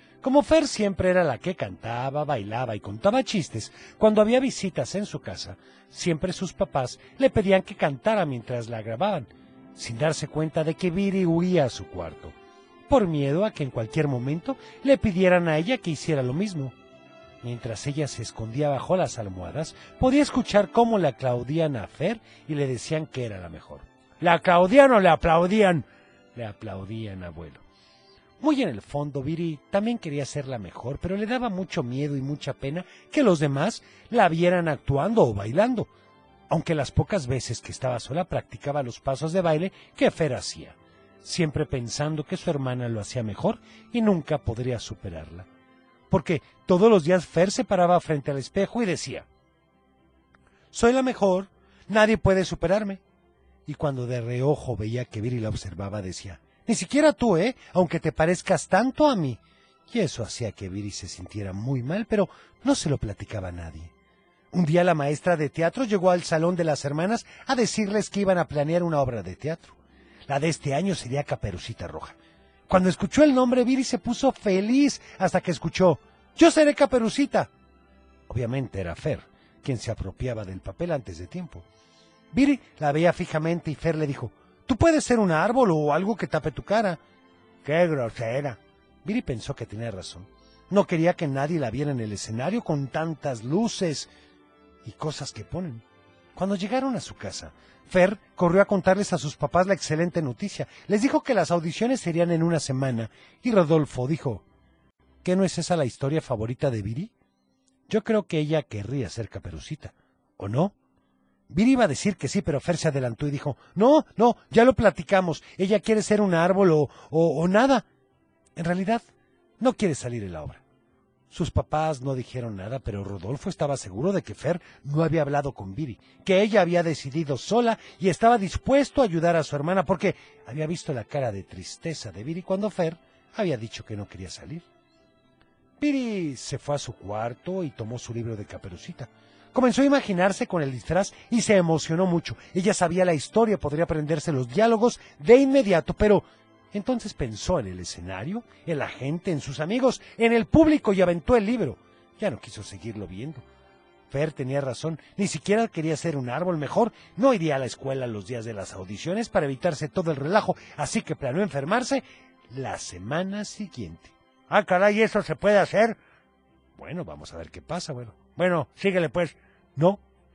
Como Fer siempre era la que cantaba, bailaba y contaba chistes, cuando había visitas en su casa, siempre sus papás le pedían que cantara mientras la grababan, sin darse cuenta de que Viri huía a su cuarto, por miedo a que en cualquier momento le pidieran a ella que hiciera lo mismo. Mientras ella se escondía bajo las almohadas, podía escuchar cómo la aplaudían a Fer y le decían que era la mejor. ¿La aplaudían o le aplaudían? Le aplaudían, abuelo. Muy en el fondo, Viri también quería ser la mejor, pero le daba mucho miedo y mucha pena que los demás la vieran actuando o bailando, aunque las pocas veces que estaba sola practicaba los pasos de baile que Fer hacía, siempre pensando que su hermana lo hacía mejor y nunca podría superarla. Porque todos los días Fer se paraba frente al espejo y decía, soy la mejor, nadie puede superarme. Y cuando de reojo veía que Viri la observaba, decía, ni siquiera tú, ¿eh? Aunque te parezcas tanto a mí. Y eso hacía que Viri se sintiera muy mal, pero no se lo platicaba a nadie. Un día la maestra de teatro llegó al salón de las hermanas a decirles que iban a planear una obra de teatro. La de este año sería Caperucita Roja. Cuando escuchó el nombre, Viri se puso feliz hasta que escuchó, Yo seré Caperucita. Obviamente era Fer, quien se apropiaba del papel antes de tiempo. Viri la veía fijamente y Fer le dijo, Tú puedes ser un árbol o algo que tape tu cara. ¡Qué grosera! Viri pensó que tenía razón. No quería que nadie la viera en el escenario con tantas luces y cosas que ponen. Cuando llegaron a su casa, Fer corrió a contarles a sus papás la excelente noticia. Les dijo que las audiciones serían en una semana y Rodolfo dijo, ¿qué no es esa la historia favorita de Viri? Yo creo que ella querría ser caperucita, ¿o no? Viri iba a decir que sí, pero Fer se adelantó y dijo, no, no, ya lo platicamos, ella quiere ser un árbol o, o- o nada. En realidad, no quiere salir en la obra. Sus papás no dijeron nada, pero Rodolfo estaba seguro de que Fer no había hablado con Viri, que ella había decidido sola y estaba dispuesto a ayudar a su hermana porque había visto la cara de tristeza de Viri cuando Fer había dicho que no quería salir. Piri se fue a su cuarto y tomó su libro de caperucita. Comenzó a imaginarse con el disfraz y se emocionó mucho. Ella sabía la historia, podría aprenderse los diálogos de inmediato, pero entonces pensó en el escenario, en la gente, en sus amigos, en el público y aventó el libro. Ya no quiso seguirlo viendo. Fer tenía razón, ni siquiera quería ser un árbol mejor, no iría a la escuela los días de las audiciones para evitarse todo el relajo, así que planeó enfermarse la semana siguiente. Ah, caray, ¿eso se puede hacer? Bueno, vamos a ver qué pasa, bueno. Bueno, síguele pues. No,